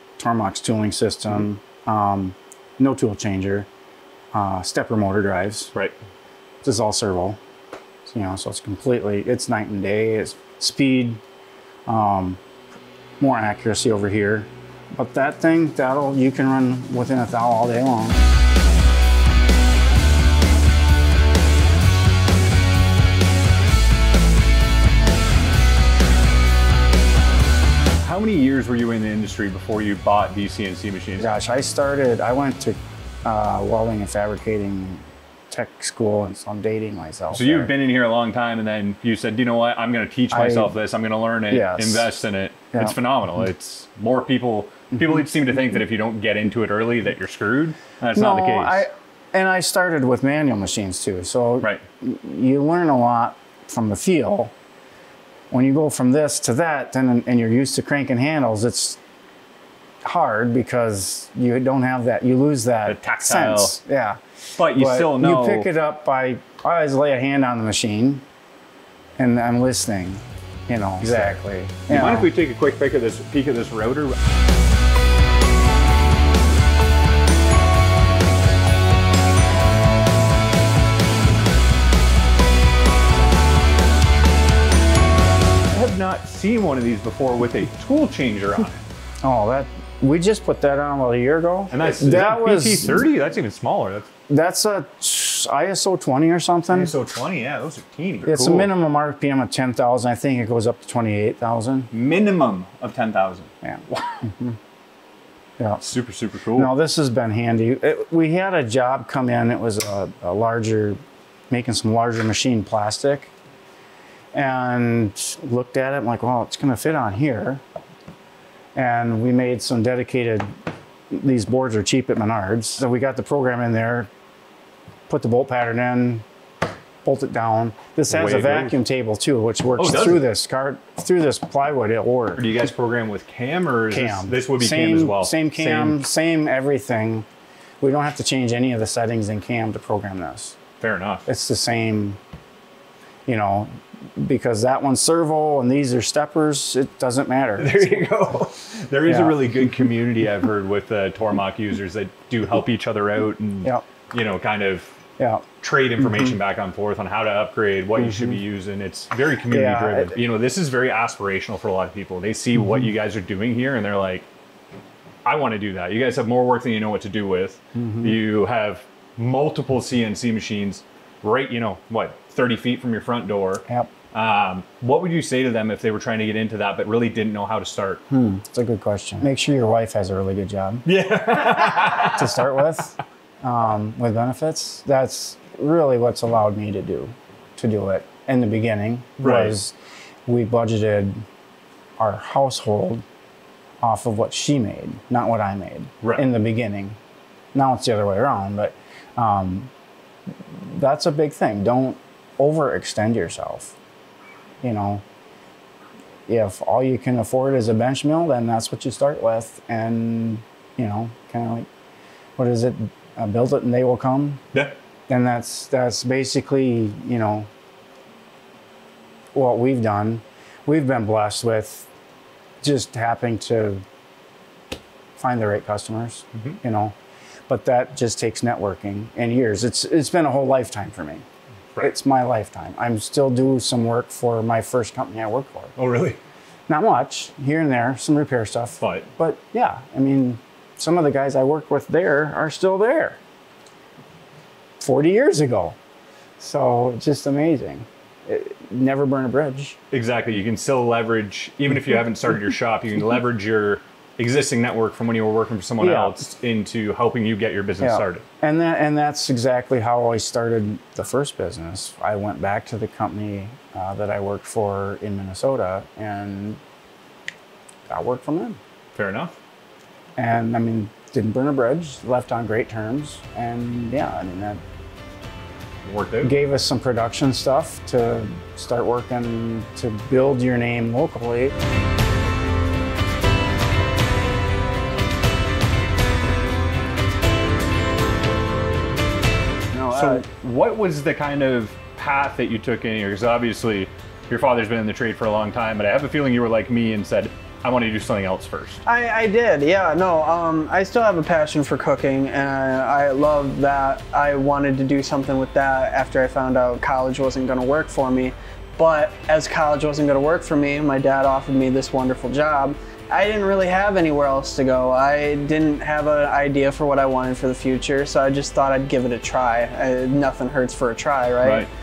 Tormach tooling system. Mm-hmm. Um, no tool changer. Uh, stepper motor drives. Right. This is all servo. So, you know, so it's completely, it's night and day. It's speed, um, more accuracy over here. But that thing, that'll, you can run within a thou all day long. How many years were you in the industry before you bought these CNC machines? Gosh, I started, I went to uh, welding and fabricating tech school, and so I'm dating myself. So you've there. been in here a long time, and then you said, you know what, I'm going to teach myself this. I'm going to learn it, Yes. invest in it. Yeah. It's phenomenal. It's more people. People mm-hmm. seem to think that if you don't get into it early, that you're screwed. That's no, not the case. I, and I started with manual machines too. So right. you learn a lot from the feel. When you go from this to that, then and you're used to cranking handles, it's hard because you don't have that. You lose that The tactile. sense. Yeah. But you But still know. You pick it up by I always lay a hand on the machine, and I'm listening. You know exactly. Do you mind if we take a quick peek at this peek at this router? I have not seen one of these before with a tool changer on it. Oh, that we just put that on about a year ago. And that's that that was BT30. That's even smaller. That's that's a ISO 20 or something. ISO 20. Yeah, those are teeny. They're It's cool. a minimum RPM of 10,000. I think it goes up to 28,000. minimum of 10,000. Yeah. yeah. Super super cool. No, this has been handy. It, we had a job come in. It was a, a larger, making some larger machine plastic, and looked at it. I'm like, well, it's going to fit on here. And we made some dedicated. These boards are cheap at Menards, so we got the program in there, put the bolt pattern in, bolt it down. This has Away a it goes. vacuum table too, which works Oh, through it? this card through this plywood. It'll work. Do you guys program with cam or is Cam. This, this would be same, cam as well. Same cam, same. everything. We don't have to change any of the settings in cam to program this. Fair enough. It's the same, you know, because that one's servo and these are steppers. It doesn't matter. There you go. There is a really good community I've heard with uh, Tormach users that do help each other out and Yep. you know kind of Yeah. trade information Mm-hmm. back and forth on how to upgrade, what you should be using. It's very community Yeah, driven. it- Mm-hmm. you know, this is very aspirational for a lot of people. They see what you guys are doing here and they're like, I want to do that. You guys have more work than you know what to do with. Mm-hmm. You have multiple CNC machines right, you know, what, 30 feet from your front door. Yep. Um, what would you say to them if they were trying to get into that but really didn't know how to start? Hmm, It's a good question. Make sure your wife has a really good job Yeah. to start with, um, with benefits. That's really what's allowed me to do, to do it in the beginning. Right. Was we budgeted our household off of what she made, not what I made Right. in the beginning. Now it's the other way around, but um, that's a big thing. Don't overextend yourself. You know, if all you can afford is a bench mill, then that's what you start with, and you know, kind of like, what is it? Uh, build it and they will come. yeah. And that's that's basically you know, what we've done, we've been blessed with just happening to find the right customers, you know. But that just takes networking and years. It's it's been a whole lifetime for me. Right. It's my lifetime. I'm still doing some work for my first company I worked for. Oh, really? Not much here and there, some repair stuff. But But yeah, I mean, some of the guys I worked with there are still there 40 years ago. So it's just amazing. It, never burn a bridge. exactly, you can still leverage, even if you haven't started your shop, you can leverage your existing network from when you were working for someone Yeah. else into helping you get your business started. And that and that's exactly how I started the first business. I went back to the company uh, that I worked for in Minnesota and got work from them. Fair enough. And I mean, didn't burn a bridge, left on great terms, and yeah, I mean that Worked out. gave us some production stuff to start working to build your name locally. No, So, uh, what was the kind of path that you took in here? Because obviously, your father's been in the trade for a long time, but I have a feeling you were like me and said, I want to do something else first. I, I did, yeah. No, um, I still have a passion for cooking, and I love that. I wanted to do something with that after I found out college wasn't going to work for me. But as college wasn't going to work for me, my dad offered me this wonderful job. I didn't really have anywhere else to go. I didn't have an idea for what I wanted for the future, so I just thought I'd give it a try. Uh, nothing hurts for a try, right?